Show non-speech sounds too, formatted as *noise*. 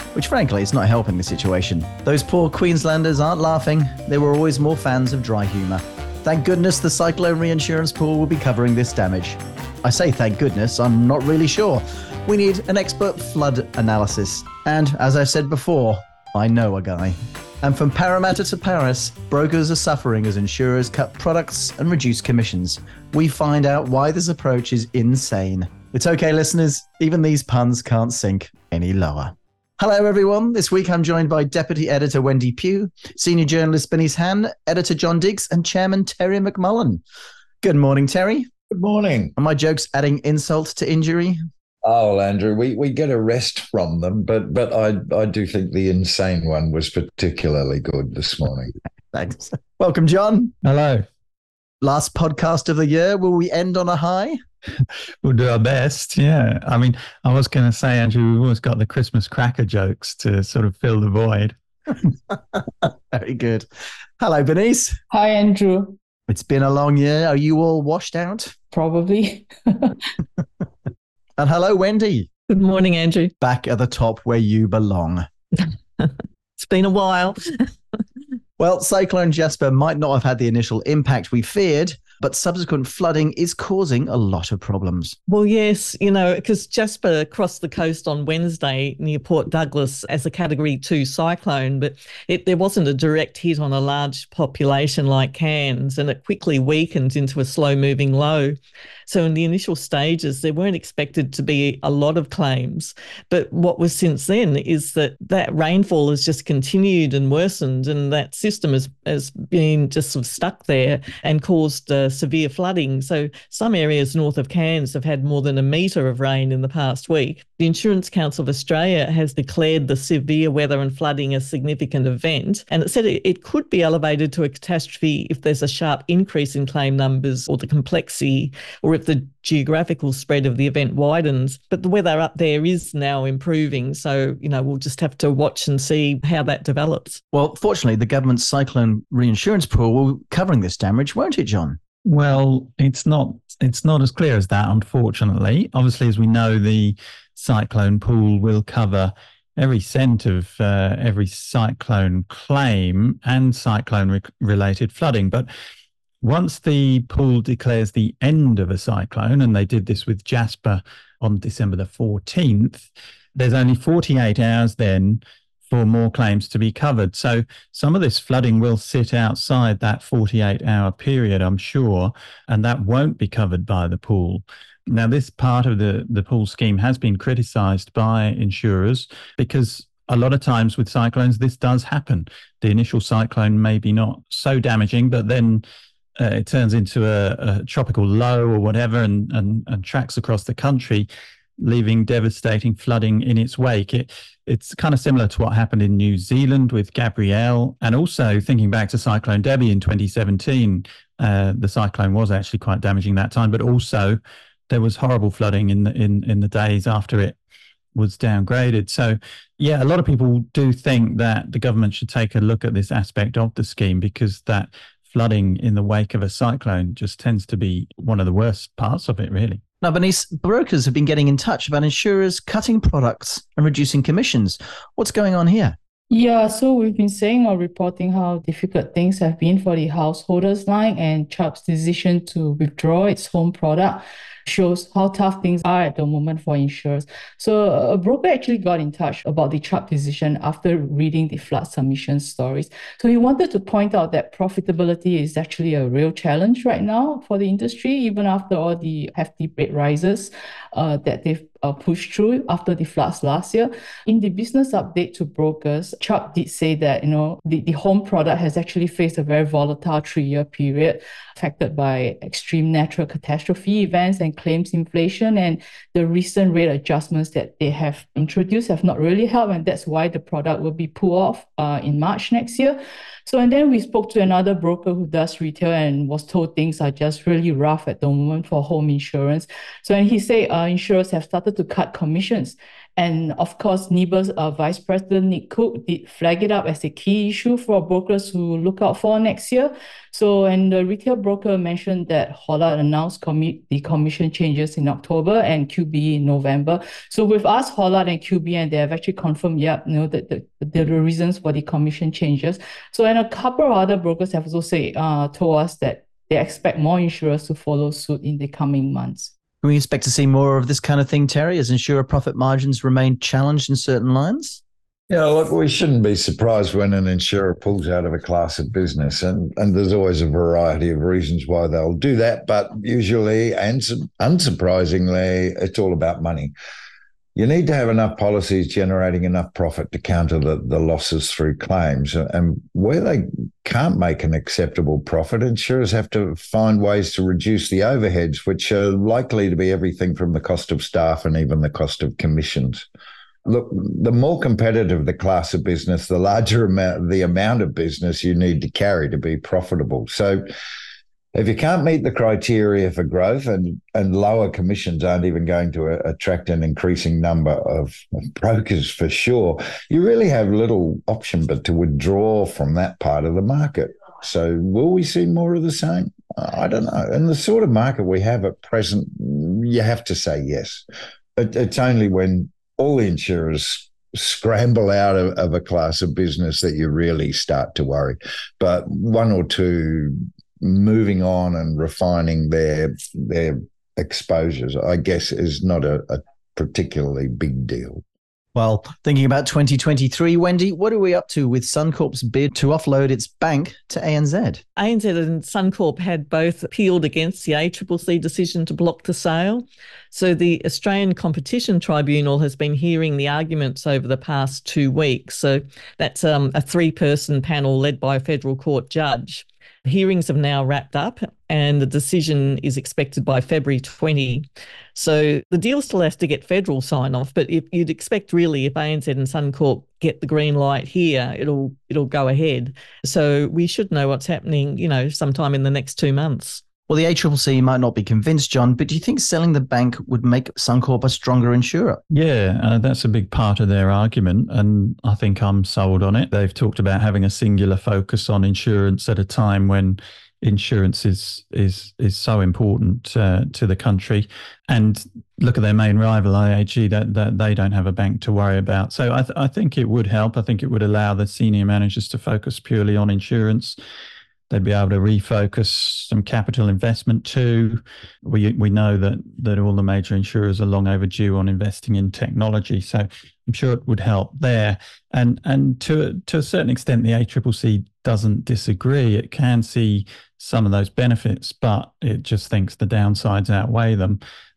which frankly is not helping the situation. Those poor Queenslanders aren't laughing, they were always more fans of dry humour. Thank goodness the cyclone reinsurance pool will be covering this damage. I say thank goodness, I'm not really sure we need an expert flood analysis. And as I said before, I know a guy. And from Parramatta to Paris, brokers are suffering as insurers cut products and reduce commissions. We find out why this approach is insane. It's okay, listeners, even these puns can't sink any lower. Hello, everyone. This week I'm joined by Deputy Editor Wendy Pugh, Senior Journalist Bernice Han, Editor John Diggs, and Chairman Terry McMullen. Good morning, Terry. Good morning. Are my jokes adding insult to injury? Oh, Andrew, we, we get a rest from them, but but I I do think the insane one was particularly good this morning. *laughs* Thanks. Welcome, John. Hello. Last podcast of the year. Will we end on a high? *laughs* we'll do our best. Yeah. I mean, I was going to say, Andrew, we've always got the Christmas cracker jokes to sort of fill the void. *laughs* Very good. Hello, Bernice. Hi, Andrew. It's been a long year. Are you all washed out? Probably. *laughs* And hello, Wendy. Good morning, Andrew. Back at the top where you belong. *laughs* it's been a while. *laughs* well, Cyclone Jasper might not have had the initial impact we feared, but subsequent flooding is causing a lot of problems. Well, yes, you know, because Jasper crossed the coast on Wednesday near Port Douglas as a Category 2 cyclone, but it, there wasn't a direct hit on a large population like Cairns, and it quickly weakened into a slow moving low. So, in the initial stages, there weren't expected to be a lot of claims. But what was since then is that that rainfall has just continued and worsened, and that system has, has been just sort of stuck there and caused uh, severe flooding. So some areas north of Cairns have had more than a metre of rain in the past week. The Insurance Council of Australia has declared the severe weather and flooding a significant event, and it said it, it could be elevated to a catastrophe if there's a sharp increase in claim numbers or the complexity, or if the geographical spread of the event widens. But the weather up there is now improving. So, you know, we'll just have to watch and see how that develops. Well, fortunately, the government's cyclone reinsurance pool will be covering this damage, won't it, John? Well, it's not it's not as clear as that, unfortunately. Obviously, as we know, the cyclone pool will cover every cent of uh, every cyclone claim and cyclone re- related flooding. But once the pool declares the end of a cyclone, and they did this with Jasper on December the 14th, there's only 48 hours then for more claims to be covered. So some of this flooding will sit outside that 48 hour period, I'm sure, and that won't be covered by the pool. Now, this part of the, the pool scheme has been criticized by insurers because a lot of times with cyclones, this does happen. The initial cyclone may be not so damaging, but then uh, it turns into a, a, tropical low or whatever and, and, and tracks across the country leaving devastating flooding in its wake. It, it's kind of similar to what happened in New Zealand with Gabrielle, and also thinking back to Cyclone Debbie in 2017. Uh, the cyclone was actually quite damaging that time, but also there was horrible flooding in the in in the days after it was downgraded. So, yeah, a lot of people do think that the government should take a look at this aspect of the scheme because that flooding in the wake of a cyclone just tends to be one of the worst parts of it, really. Now, Bernice, brokers have been getting in touch about insurers cutting products and reducing commissions. What's going on here? Yeah, so we've been saying or reporting how difficult things have been for the householders line and Chubb's decision to withdraw its home product shows how tough things are at the moment for insurers. So a broker actually got in touch about the Chubb decision after reading the flood submission stories. So he wanted to point out that profitability is actually a real challenge right now for the industry, even after all the hefty rate rises uh, that they've uh, pushed through after the floods last year. In the business update to brokers, Chubb did say that you know the, the home product has actually faced a very volatile three-year period affected by extreme natural catastrophe events and claims inflation and the recent rate adjustments that they have introduced have not really helped and that's why the product will be pulled off uh, in March next year. So, and then we spoke to another broker who does retail and was told things are just really rough at the moment for home insurance. So, and he said uh, insurers have started to cut commissions. And of course, NIBA's uh, Vice President Nick Cook did flag it up as a key issue for brokers to look out for next year. So, and the retail broker mentioned that Hollard announced commi- the commission changes in October and QBE in November. So, with us, Hollard and QBE, and they have actually confirmed, yeah, you know, that the, the, reasons for the commission changes. So, and a couple of other brokers have also say, uh, told us that they expect more insurers to follow suit in the coming months. Can we expect to see more of this kind of thing, Terry, as insurer profit margins remain challenged in certain lines? Yeah, look, we shouldn't be surprised when an insurer pulls out of a class of business, and, and there's always a variety of reasons why they'll do that. But usually, and unsurprisingly, it's all about money you need to have enough policies generating enough profit to counter the, the losses through claims. And where they can't make an acceptable profit, insurers have to find ways to reduce the overheads, which are likely to be everything from the cost of staff and even the cost of commissions. Look, the more competitive the class of business, the larger amount the amount of business you need to carry to be profitable. So if you can't meet the criteria for growth and, and lower commissions aren't even going to a, attract an increasing number of, brokers for sure, you really have little option but to withdraw from that part of the market. So will we see more of the same? I don't know. In the sort of market we have at present, you have to say yes. It, it's only when all the insurers scramble out of, of, a class of business that you really start to worry. But one or two moving on and refining their their exposures, I guess, is not a, a particularly big deal. Well, thinking about 2023, Wendy, what are we up to with Suncorp's bid to offload its bank to ANZ? ANZ and Suncorp had both appealed against the ACCC decision to block the sale. So the Australian Competition Tribunal has been hearing the arguments over the past two weeks. So that's um, a three person panel led by a federal court judge. Hearings have now wrapped up and the decision is expected by February 20. So the deal still has to get federal sign off, but if you'd expect really if ANZ and Suncorp get the green light here, it'll it'll go ahead. So we should know what's happening, you know, sometime in the next 2 months. Well, the ACCC might not be convinced, John, but do you think selling the bank would make Suncorp a stronger insurer? Yeah, uh, that's a big part of their argument. And I think I'm sold on it. They've talked about having a singular focus on insurance at a time when insurance is is is so important uh, to the country. And look at their main rival, IAG, that, that they don't have a bank to worry about. So I, th- I think it would help. I think it would allow the senior managers to focus purely on insurance they'd be able to refocus some capital investment too. We we know that that all the major insurers are long overdue on investing in technology, so I'm sure it would help there. And and to to a certain extent, the ACCC doesn't disagree. It can see some of those benefits, but it just thinks the downsides outweigh them.